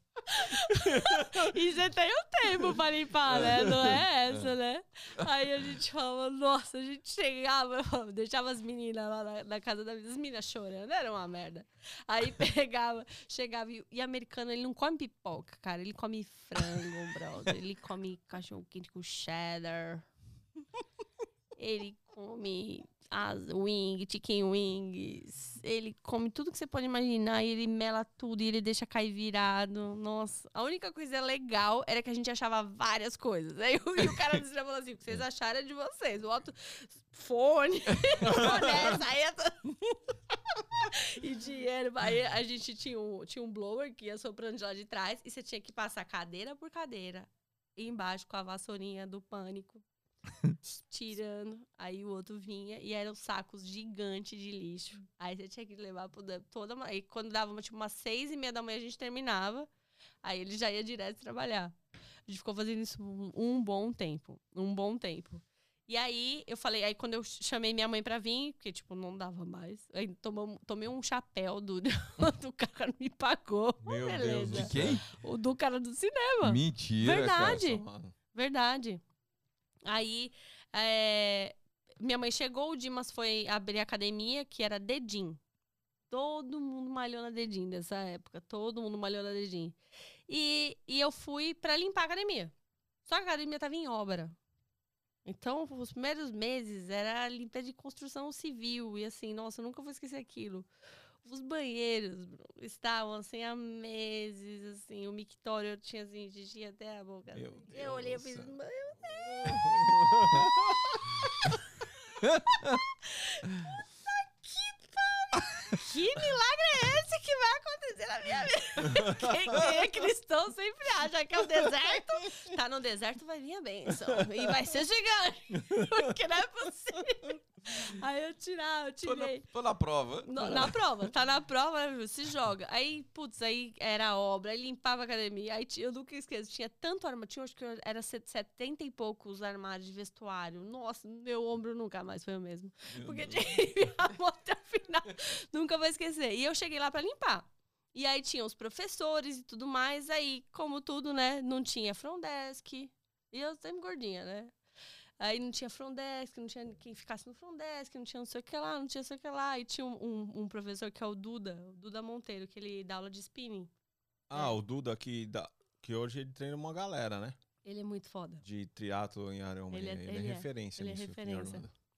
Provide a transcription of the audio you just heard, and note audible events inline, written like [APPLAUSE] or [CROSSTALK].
[LAUGHS] e você tem um tempo pra limpar, né? Não é essa, né? Aí a gente falava, nossa, a gente chegava, [LAUGHS] deixava as meninas lá na, na casa das meninas chorando, era uma merda. Aí [LAUGHS] pegava, chegava e, e americano, ele não come pipoca, cara, ele come frango, brother, ele come cachorro quente com cheddar, ele come as wing, chicken wings. Ele come tudo que você pode imaginar e ele mela tudo e ele deixa cair virado. Nossa, a única coisa legal era que a gente achava várias coisas. Aí o, e o cara do cinema falou assim: o que vocês acharam é de vocês. O outro, fone, [LAUGHS] boné, saia to- [LAUGHS] e dinheiro. Aí a gente tinha um, tinha um blower que ia soprando de lá de trás e você tinha que passar cadeira por cadeira. Embaixo com a vassourinha do pânico [LAUGHS] tirando. Aí o outro vinha e eram sacos gigantes de lixo. Aí você tinha que levar pro toda. ma- Aí quando dava tipo umas seis e meia da manhã a gente terminava. Aí ele já ia direto trabalhar. A gente ficou fazendo isso um, um bom tempo. Um bom tempo. E aí eu falei, aí quando eu chamei minha mãe pra vir, porque tipo, não dava mais. Aí tomamos- tomei um chapéu do, [LAUGHS] do [LAUGHS] cara me pagou. Meu Deus Beleza. do De quem? O do cara do cinema. Mentira, Verdade. cara. Verdade. Aí, é, minha mãe chegou, o Dimas foi abrir a academia, que era Dedim. Todo mundo malhou na Dedim nessa época. Todo mundo malhou na Dedim. E, e eu fui pra limpar a academia. Só que a academia tava em obra. Então, os primeiros meses era limpeza de construção civil. E assim, nossa, eu nunca vou esquecer aquilo. Os banheiros bro, estavam assim há meses, assim, o mictório tinha assim, xixi até a boca. Meu assim. Deus eu olhei e fiz, meu Que milagre é esse que vai acontecer na minha vida? [LAUGHS] Quem, quem é cristão sempre acha que é o deserto. Tá no deserto, vai vir a bênção. E vai ser gigante. [LAUGHS] Porque não é possível. [LAUGHS] Aí eu tirar, eu Tô na, tirei. tô na prova. No- na prova, tá na prova, né, se joga. Aí, putz, aí era obra, aí limpava a academia. Aí eu nunca esqueço, tinha tanto armário, tinha acho que era set- 70 e poucos armários de vestuário. Nossa, meu ombro nunca mais foi o mesmo. Porque tinha [LAUGHS] que até o final. Nunca vou esquecer. E eu cheguei lá pra limpar. E aí tinha os professores e tudo mais. Aí, como tudo, né, não tinha front desk. E eu sempre gordinha, né? Aí não tinha front desk, não tinha quem ficasse no front desk, não tinha não sei o que lá, não tinha não sei o que lá. E tinha um, um- um professor que é o Duda, o Duda Monteiro, que ele dá aula de spinning. Ah, o Duda que, dá, que hoje ele treina uma galera, né? Ele é muito foda. de triatlo em Arão. Ele Ele, é- é, ele é- referência ele é referência.